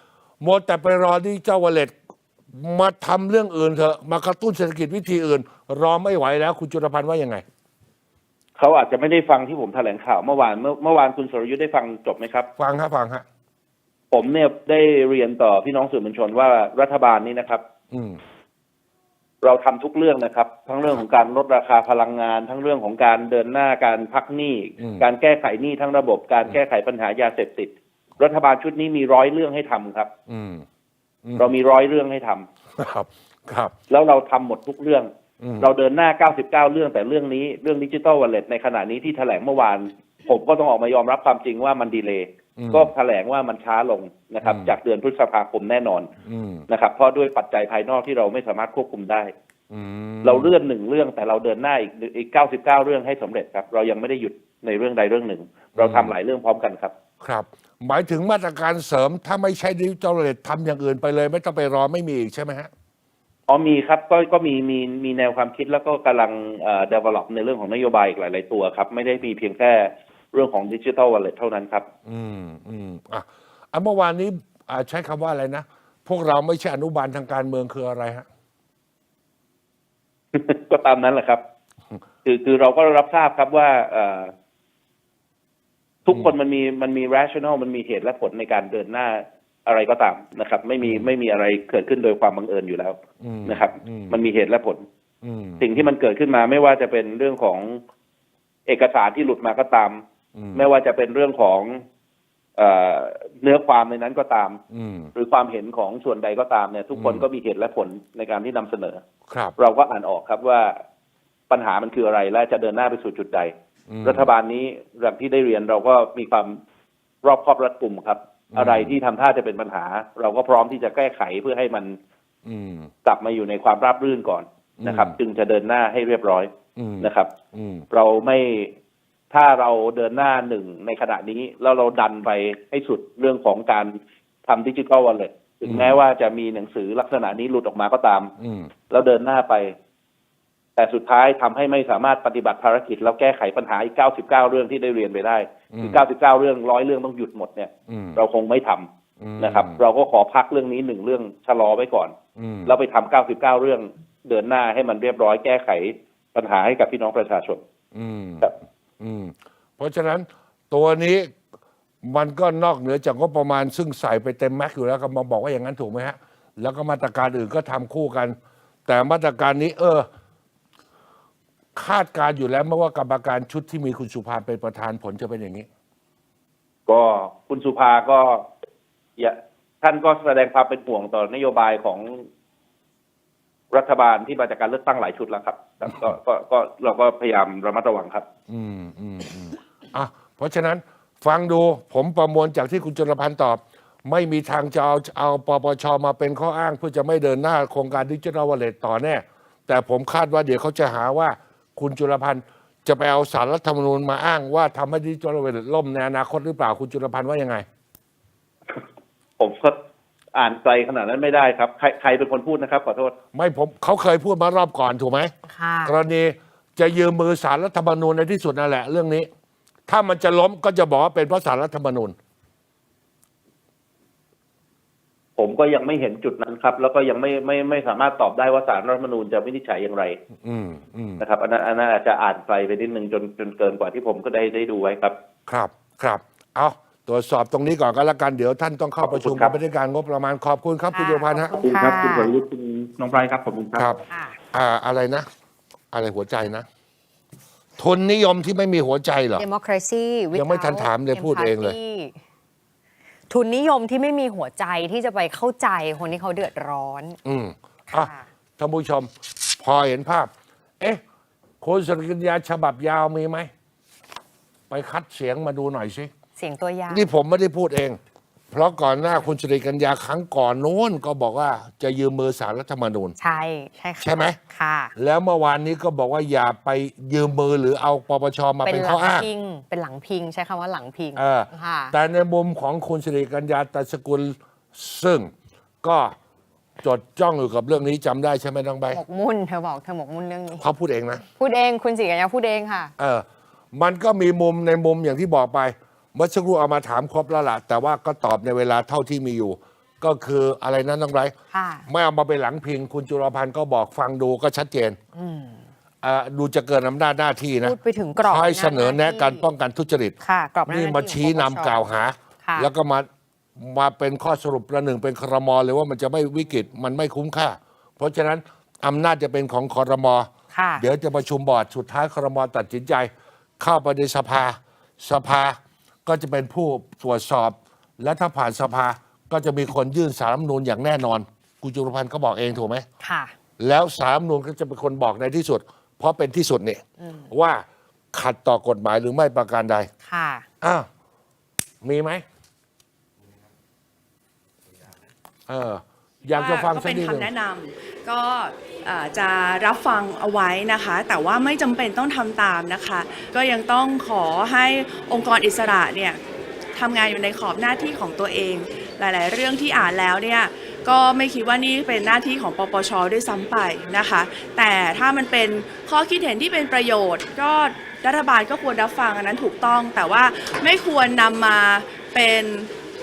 มัวแต่ไปรอดิจิทัลวอลเล็ตมาทำเรื่องอื่นเถอะมากระตุ้นเศรษฐกิจวิธีอื่น รอไม่ไหวแล้ว คุณจุลพันธ์ว่ายังไง เขาอาจจะไม่ได้ฟังที่ผมแถลงข่าวเมื่อวานเมื่อเมื่อวานคุณสรยุทธ์ได้ฟังจบไหมครับ ฟังฮะฟังฮะผมเนี่ยได้เรียนต่อพี่น้องสื่อมวลชนว่ารัฐบาลนี้นะครับ อืม เราทำทุกเรื่องนะครับ ทั้งเรื่องของการลดราคาพลังงาน ทั้งเรื่องของการเดินหน้าการพักหนี้ การแก้ไขหนี้ทั้งระบบ การแก้ไขปัญหายาเสพติด รัฐบาลชุดนี้มีร้อยเรื่องให้ทำครับ อืมอืมเรามีร้อยเรื่องให้ทำครับ ครับ แล้วเราทำหมดทุกเรื่องอืมเราเดินหน้า 99 เรื่องแต่เรื่องนี้เรื่องดิจิ t a ลวอลเล็ตในขณะนี้ที่แถลงเมื่อวาน ผมก็ต้องออกมายอมรับความจริงว่ามันดีเลย์อืม ก็แถลงว่ามันช้าลงนะครับอืมจากเดือนพฤษภาคมแน่นอนอืมนะครับ เพราะด้วยปัจจัยภายนอกที่เราไม่สามารถควบคุมได้อืมเราเลื่อนหนึ่งเรื่องแต่เราเดินหน้าอีกอีก99เรื่องให้สำเร็จครับ เรายังไม่ได้หยุดในเรื่องใดเรื่องหนึ่ง เราทำหลายเรื่องพร้อมกันครับ ครับ หมายถึงมาตรการเสริมถ้าไม่ใช่ดิจิทัลวอลเล็ตทำอย่างอื่นไปเลย ไม่ต้องไปรอไม่มีอีกใช่ไหมฮะอ๋อมีครับก็ก็มีมีมีแนวความคิดแล้วก็กำลังเอ่อ develop ในเรื่องของนโยบายอีกหลาย ๆ ตัวครับ ไม่ได้มีเพียงแค่ เรื่องของดิจิ t a ลวอลเล็ตเท่านั้นครับ อืมอืมอะอะเมื่อวานนี้อ่าใช้คำว่าอะไรนะ พวกเราไม่ใช่อนุบาลทางการเมืองคืออะไรฮะ ก็ตามนั้นแหละครับ คือคือเราก็รับทราบครับว่าเอ่อทุกคนมันมีมันมี rational มันมีเหตุและผลในการเดินหน้าอะไรก็ตามนะครับ ไม่มีไม่มีอะไรเกิดขึ้นโดยความบังเอิญอยู่แล้วอืมนะครับ อืม มันมีเหตุและผล อืม สิ่งที่มันเกิดขึ้นมาไม่ว่าจะเป็นเรื่องของเอกสารที่หลุดมาก็ตามอืม ไม่ว่าจะเป็นเรื่องของเอ่อเนื้อความในนั้นก็ตามอืมหรือความเห็นของส่วนใดก็ตามเนี่ย ทุกคนอืมก็มีเหตุและผลในการที่นำเสนอ ครับ เราก็อ่านออกครับว่าปัญหามันคืออะไรและจะเดินหน้าไปสู่จุดใดอืมรัฐบาลนี้อย่างที่ได้เรียนเราก็มีความรอบคอบรัดกุมครับอืมอะไรที่ทำท่าจะเป็นปัญหา เราก็พร้อมที่จะแก้ไขเพื่อให้มันอืมกลับมาอยู่ในความราบรื่นก่อนนะครับอืมจึงจะเดินหน้าให้เรียบร้อยอืมนะครับอืมเราไม่ ถ้าเราเดินหน้าหนึ่งในขณะนี้ แล้วเราดันไปให้สุดเรื่องของการทำดิจิทัลวอลเล็ตถึงอืมแม้ว่าจะมีหนังสือลักษณะนี้หลุดออกมาก็ตามอืมแล้วเดินหน้าไป แต่สุดท้ายทำให้ไม่สามารถปฏิบัติภารกิจ แล้วแก้ไขปัญหาอีก 99 เรื่องที่ได้เรียนไปได้อืมคือ 99 เรื่องร้อยเรื่องต้องหยุดหมดเนี่ยอืมเราคงไม่ทำอืมนะครับ เราก็ขอพักเรื่องนี้หนึ่งเรื่องชะลอไว้ก่อนอืมแล้วไปทำ99 เรื่องเดินหน้าให้มันเรียบร้อยแก้ไขปัญหาให้กับพี่น้องประชาชนอืมครับ อืมเพราะฉะนั้นตัวนี้มันก็นอกเหนือจากงบประมาณ ซึ่งใส่ไปเต็มแม็กซ์อยู่แล้วก็มาบอกว่าอย่างนั้นถูกไหมฮะ แล้วก็มาตรการอื่นก็ทำคู่กัน แต่มาตรการนี้ เออ คาดการณ์อยู่แล้วไม่ว่ากรรมการชุดที่มีคุณสุภาเป็นประธานผลจะเป็นอย่างนี้ ก็คุณสุภาก็อย่าท่านก็แสดงความเป็นห่วงต่อนโยบายของ รัฐบาลที่มาจากการเลือกตั้งหลายชุดแล้วครับครับก็ก็ก็เราก็พยายามระมัดระวังครับ อืมอืมอืมอะเพราะฉะนั้นฟังดูผมประมวลจากที่คุณจุลพันธ์ตอบ ไม่มีทางจะเอาเอาปปชมาเป็นข้ออ้างเพื่อจะไม่เดินหน้าโครงการดิจิทัลวอลเล็ตต่อแน่ แต่ผมคาดว่าเดี๋ยวเขาจะหาว่าคุณจุลพันธ์จะไปเอาสารรัฐธรรมนูญมาอ้างว่าทำให้ดิจิทัลวอลเล็ตล่มในอนาคตหรือเปล่าคุณจุลพันธ์ว่ายังไง ผมก็ อ่านไกลขนาดนั้นไม่ได้ครับ ใครใครเป็นคนพูดนะครับขอโทษ ไม่ผมเขาเคยพูดมารอบก่อนถูกไหมค่ะ กรณีจะยืมมือสารรัฐธรรมนูญในที่สุดนั่นแหละเรื่องนี้ ถ้ามันจะล้มก็จะบอกว่าเป็นเพราะสารรัฐธรรมนูญ ผมก็ยังไม่เห็นจุดนั้นครับ แล้วก็ยังไม่ไม่ไม่สามารถตอบได้ว่าสารรัฐธรรมนูญจะวินิจฉัยอย่างไรอืมอืมนะครับอันนั้นอันนั้นอาจจะอ่านไกลไปนิดนึงจนจนเกินกว่าที่ผมก็ได้ได้ดูไว้ครับ ครับครับ เอา ตรวจสอบตรงนี้ก่อนก็แล้วกันเดี๋ยวท่านต้องเข้าประชุมขอบคุณครักับบบริการงบประมาณขอบคุณครับคุณโยพันธ์ฮะขอบคุณครับคุณสรยุทธ์คุณน้องไพรครับผมครับ ค่ะ อ่าอะไรนะ อะไรหัวใจนะ ทุนนิยมที่ไม่มีหัวใจเหรอ democracy ยังไม่ทันถามเลยพูดเองเลย empathy ทุนนิยมที่ไม่มีหัวใจที่จะไปเข้าใจคนที่เขาเดือดร้อน อืมอะค่ะ ท่านผู้ชม พอเห็นภาพ เอ๊ะคุณสริยาฉบับยาวมีไหม ไปคัดเสียงมาดูหน่อยสิ เสียงตัวอย่างนี่ผมไม่ได้พูดเอง เพราะก่อนหน้าคุณสิริกัญญาครั้งก่อนโน้นก็บอกว่าจะยืมมือสารรัฐธรรมนูญ ใช่ใช่ค่ะใช่ไหม ค่ะ แล้วเมื่อวานนี้ก็บอกว่าอย่าไปยืมมือหรือเอาปปชมาเป็เป็นนหลัข้ออ้าง พิง เป็นหลังพิงใช้คำว่าหลังพิงเออ ค่ะ แต่ในมุมของคุณสิริกัญญาตัสกุลซึ่งก็จดจ้องอยู่กับเรื่องนี้จำได้ใช่ไหมน้องใบหมกมุ่นเธอบอกเธอหมกมุ่นเรื่องนี้ เขาพูดเองนะ พูดเองคุณสิกัญญาพูดเองค่ะ เออ มันก็มีมุมในมุมอย่างที่บอกไป เมื่อสักครู่เอามาถามครบแล้วล่ะ แต่ว่าก็ตอบในเวลาเท่าที่มีอยู่ ก็คืออะไรนั้นน้องไรค่ะ ไม่เอามาเป็นหลังพิง คุณจุลพันธ์ก็บอกฟังดูก็ชัดเจนอ่าดูจะเกินอำนาจหน้าที่นะพูดไปถึงกรอบใช้เสนอแนะการหที่ป้องกันทุจริต ค่ะกรอบหนี่ที่มาชี้นำของปปช กล่าวหา ค่ะ แล้วก็มามาเป็นข้อสรุปประหนึ่งเป็นครมเลยว่ามันจะไม่วิกฤตมันไม่คุ้มค่า เพราะฉะนั้นอำนาจจะเป็นของครมค่ะ เดี๋ยวจะประชุมบอร์ดสุดท้ายครมตัดสินใจ เข้าไปในสภา สภา ก็จะเป็นผู้ตรวจสอบ และถ้าผ่านสภาก็จะมีคนยื่นสารรัฐธรรมนูญอย่างแน่นอนคุณจุลพันธ์ก็บอกเองถูกไหม ค่ะ แล้วสารรัฐธรรมนูญก็จะเป็นคนบอกในที่สุด เพราะเป็นที่สุดนี่ว่าขัดต่อกฎหมายหรือไม่ประการใดค่ะ อ้าวมีไหมเออ อยากจะฟังก็สักเป็นนิดหนึ่งคำแนะนำก็เอ่อจะรับฟังเอาไว้นะคะ แต่ว่าไม่จำเป็นต้องทำตามนะคะ ก็ยังต้องขอให้องค์กรอิสระเนี่ยทำงานอยู่ในขอบหน้าที่ของตัวเอง หลาย ๆ เรื่องที่อ่านแล้วเนี่ยก็ไม่คิดว่านี่เป็นหน้าที่ของปปชด้วยซ้ำไปนะคะ แต่ถ้ามันเป็นข้อคิดเห็นที่เป็นประโยชน์ ก็รัฐบาลก็ควรรับฟังอันนั้นถูกต้อง แต่ว่าไม่ควรนำมาเป็น